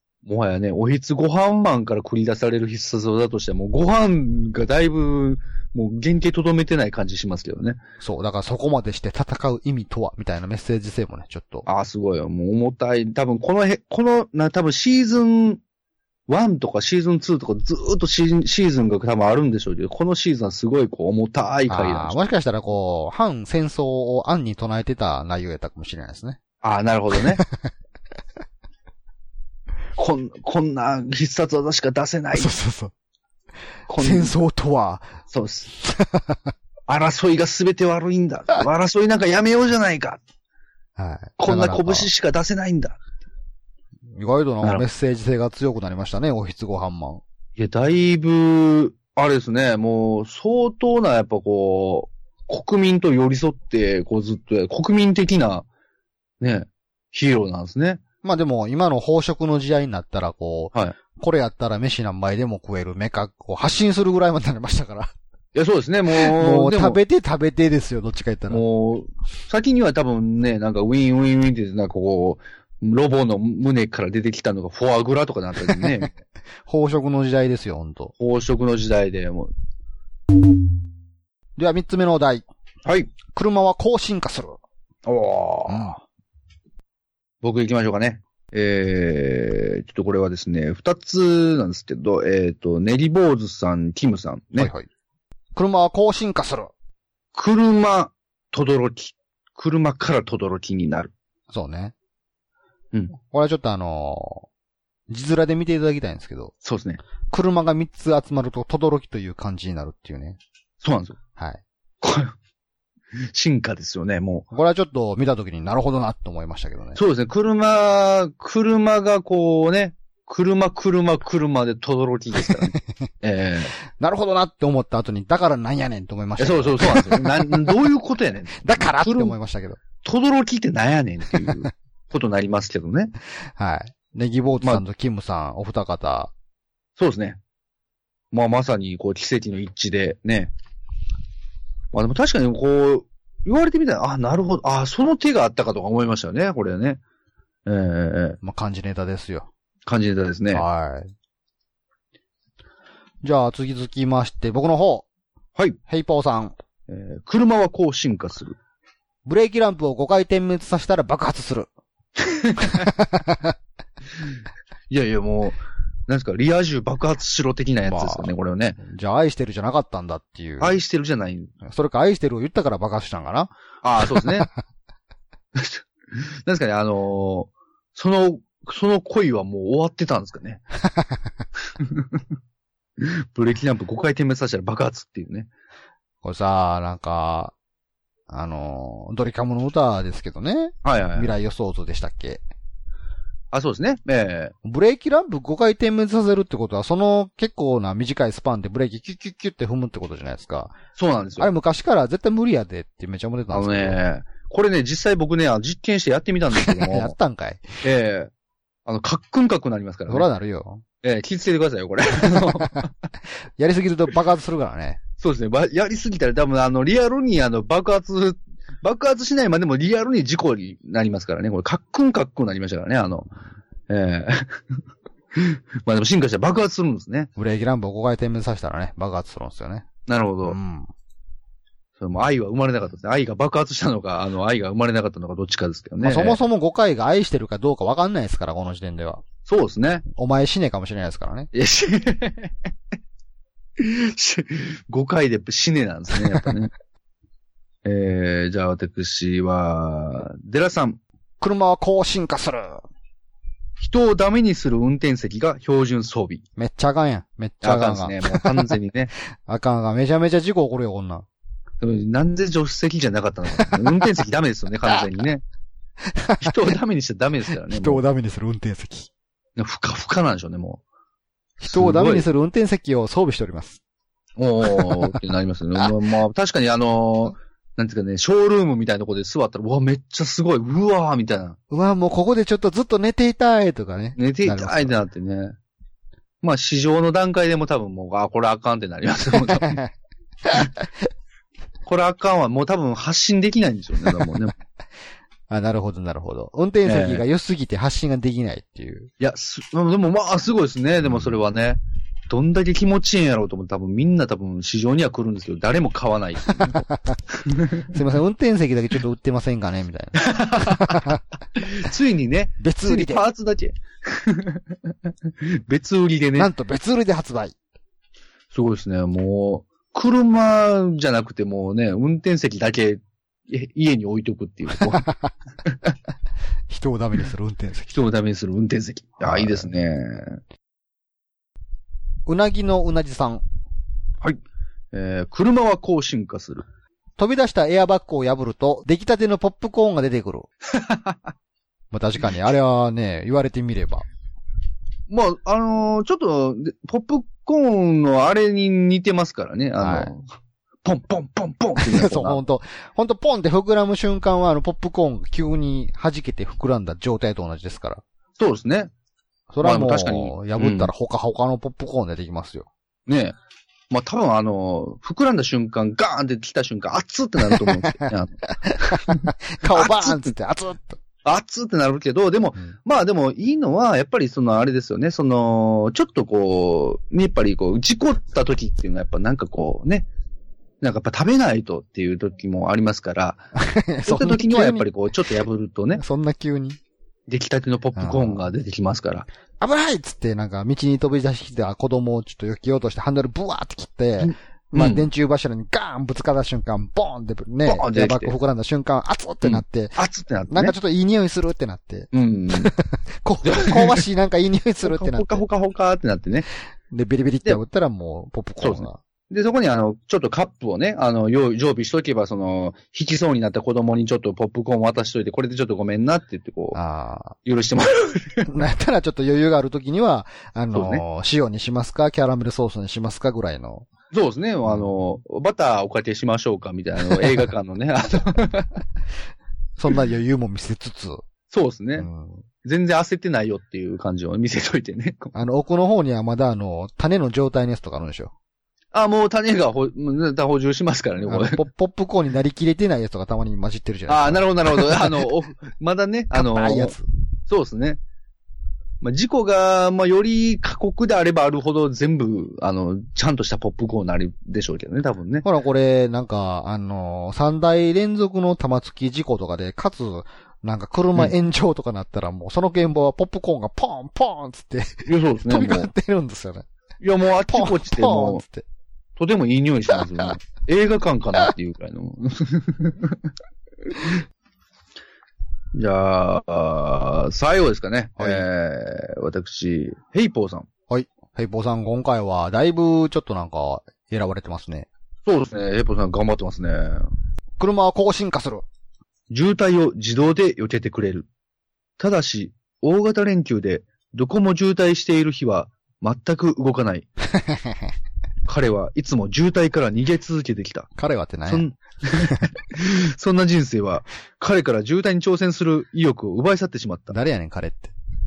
もはやね、おひつご飯マンから繰り出される必殺技としては、もうご飯がだいぶ、もう原型とどめてない感じしますけどね。そう、だからそこまでして戦う意味とは、みたいなメッセージ性もね、ちょっと。ああ、すごいよ。もう重たい。多分このへ、この、な、多分シーズン1とかシーズン2とかずーっとシーシーズンが多分あるんでしょうけど、このシーズンはすごいこう重たい回なんあでーしょうもしかしたらこう、反戦争を暗に唱えてた内容やったかもしれないですね。ああ、なるほど ね。こん、こんな必殺技しか出せな い。そうそうそう。こん戦争とは、そうです。争いが全て悪いんだ。争いなんかやめようじゃないか。はい。こんなかか拳しか出せないんだ。意外とななるメッセージ性が強くなりましたね、おひつごはんマン。いや、だいぶ、あれですね、もう相当なやっぱこう、国民と寄り添って、こうずっとや、国民的な、ね、ヒーローなんですね。まあでも、今の飽食の時代になったら、こう、はいこれやったら飯何杯でも食えるメカを発信するぐらいまでなりましたから。いや、そうですね、もう、もうで食べて食べてですよ、どっちか言ったら。もう、先には多分ね、なんかウィンウィンウィンって、なんかこう、ロボの胸から出てきたのがフォアグラとかなったり ね、飽食の時代ですよ、ほんと。飽食の時代でもう。では、三つ目のお題。はい。車は高進化する。おうーん僕行きましょうかね。えー、ちょっとこれはですね、二つなんですけど、えっ、と、ネリボーズさん、キムさんね。はいはい。車は高進化する。車、とどろき。車からとどろきになる。そうね。うん。これはちょっとあのー字面で見ていただきたいんですけど、そうですね。車が三つ集まると、轟きという感じになるっていうね。そうなんですよ。はい。これ、進化ですよね、もこれはちょっと見たときになるほどなと思いましたけどねう。。そうですね、車、車がこうね、車、車、車でとどろきですから ね。えなるほどなって思った後に、だからなんやねんと思いまー、いしたやけど。そうそうそうなんですよ。なんどういうことやねん。だからって思いましたけど。とどろきってなんやねんっていうことになりますけどね。はい。ネギボートさんとキムさん、お二方。そうですね。まあまさに、こう、奇跡の一致で、ね。まあでも確かに、こう、言われてみたら、あ、なるほど。あ、その手があったかとか思いましたよね、これね。ええええまあ、漢字ネタですよ。感じたですね。はい。じゃあ、次続きまして、僕の方。はい。ヘイポーさん。えー車はこう進化する。ブレーキランプを5回点滅させたら爆発する。いやいや、もう、なんですか、リア充爆発しろ的なやつですよね、まあこれをね。じゃあ、愛してるじゃなかったんだっていう。愛してるじゃない。それか愛してるを言ったから爆発したんかなああ、そうです ね。なんですかね、あのーその、その恋はもう終わってたんですか ね。ブレーキランプ5回点滅させたら爆発っていうね。これさ、なんか、あの、ドリカムの歌ですけどね。はいはい未はい。来予想図でしたっけあ、そうですね。ええブレーキランプ5回点滅させるってことは、その結構な短いスパンでブレーキキュッキュッキュッって踏むってことじゃないですか。そうなんですよあれ。昔から絶対無理やでってめっちゃ思ってたあんでのすけど。ね、これね、実際僕ね、あの実験 してやってみたんですけどやっも、たんかい。ええあの、カックンカックンなりますからそらね。なるよ。ええ気をつけてくださいよ、こ れ。あのやりすぎると爆発するからね。そうですね。ばやりすぎたら多分、あの、リアルにあの、爆発、爆発しないまでもリアルに事故になりますからね。これ、カックンカックンなりましたからね、あの、ええ まあでも進化したら爆発するんですね。ブレーキランプを5回点滅させたらね、爆発するんですよね。なるほうど。ん。それも愛は生まれなかったですね。愛が爆発したのか、あの、愛が生まれなかったのか、どっちかですけどね。まあ、そもそも5回が愛してるかどうかわかんないですから、この時点では。そうですね。お前死ねかもしれないですからね。え、し、 し、5回で死ねなんですね、やっぱね。えー、じゃあ私は、デラさん。車はこう進化する人をダメにする運転席が標準装備。めっちゃあかんやん。めっちゃああかかんんでが。すね。もう完全 にね。あかんあかん。めちゃめちゃ事故起こるよ、こんなん。でもなんで助手席じゃなかったのか。運転席ダメですよね、完全に ね。人をダメにしちゃダメですからね。もダメにする運転席。うふかふかなんでしょうね、もう。人をダメにすする運転席を装備しております。ごいおーってなります よね。まあ、まあ確かにあのーなんていうかね、ショールームみたいなとこで座ったら、うわ、めっちゃすごい、うわーみたいな。うわ、もうここでちょっとずっと寝ていたいとかね。寝ていたなりますいってなってね。まあ、市場の段階でも多分もう、あ、これあかんってなります よ。多分これあかんはもう多分発信できないんでしょうね。多分ねあ、なるほど、なるほど。運転席が良すぎて発信ができないっていう。いや、す、でもまあ、すごいですね。でもそれはね。どんだけ気持ちいいんやろうと思って多分みんな多分市場には来るんですけど、誰も買わないっていうねすいません、運転席だけちょっと売ってませんかねみたいな。ついにね、 別つい売りにでパ。ーツ だけ。別売りでねな。んと別売りで発売。すごいですね。もう、車じゃなくてもうね、運転席だけえ家に置いとくっていう。人をダメにする運転席。人をダメにする運転席。ああ、はいいいですね。うなぎのうなじさん。えー車はこう進化する。飛び出したエアバッグを破ると、出来たてのポップコーンが出てくる。まあ確かに、あれはね、言われてみれば。まあ、あのーちょっと、でポップコーンのあれに似てますからね。あの、ポンポンポンポンっていう そう、こほんと。ほんと、ポンって膨らむ瞬間は、あの、ポップコーンが急に弾けて膨らんだ状態と同じですから。うなそうですね。それはもう、まあでも確かに破ったらほかほかのポップコーン出てきますよ。ねまあ多分あのー膨らんだ瞬間、ガーンって来た瞬間、熱ってなると思うんですよ、 ね。あの顔バーンっつって、熱っと。熱ってなるけど、でも、うんまあでもいいのは、やっぱりそのあれですよね、その、ちょっとこう、やっぱりこう、事故った時っていうのはやっぱなんかこうね、なんかやっぱ食べないとっていう時もありますから、そういった時にはやっぱりこう、ちょっと破るとね、そんな急に。出来たてのポップコーンが出てきますから。危ないっつって、なんか、道に飛び出してた子供をちょっと避けようとして、ハンドルブワーって切って、まあ、うん電柱柱にガーンぶつかった瞬間、ボーンってね、エボーンアってバ来ッてグ膨らんだ瞬間、熱っってなって、熱ってなってね。なんかちょっといい匂いするってなって、うん。こ香ばしいなんかいい匂いするってなっほかて、ほかほかってなってね。で、ビリビリって打ったらもう、ポップコーンが。で、そこにあの、ちょっとカップをね、あの、用意常備しとけば、その、引きそうになった子供にちょっとポップコーン渡しといて、これでちょっとごめんなって言ってこああ。う、許してもらう。なったらちょっと余裕があるときには、あそうの、ね塩にしますかキャラメルソースにしますかぐらいの。そうですね。あの、バターおかけしましょうか、みたいな の映画館のね、あの、そんな余裕も見せつつ、そうですうね。ん全然焦ってないよっていう感じを見せといてね。あの、奥の方にはまだあの、種の状態のやつとかあるんでしょ。あ、もう種がほ、もう補充しますからね、あこのれ。ポポップコーンになりきれてないやつとかたまに混じってるじゃないああ、なるほど、なるほど。あの、おまだね、あの、ああいうやつ。そうですね。まあ、事故が、まあ、より過酷であればあるほど全部、あの、ちゃんとしたポップコーンになるでしょうけどね、多分ね。ほら、これ、なんか、あのー、三大連続の玉突き事故とかで、かつ、なんか車炎上とかなったら、もうその現場はポップコーンがポーンポーンつっていや、そうですね。飛びも交うってるんですよね。いや、もうあっちこっちでポーもンうつ、って。とてもいい匂いしますよ ね。映画館かなっていうくらいの。 じゃああー、最後ですかね。はいえー、私、ヘイポーさん。ヘイポーさん、今回は、だいぶ、ちょっとなんか、選ばれてますね。そうですね、ヘイポーさん頑張ってますね。車はこう進化する。 渋滞を自動で避けてくれる。ただし、大型連休でどこも渋滞している日は全く動かない。彼はいつも渋滞から逃げ続けてきた。彼はってなそいん そんな人生は、彼から渋滞に挑戦する意欲を奪い去ってしまった。誰やねん、彼って。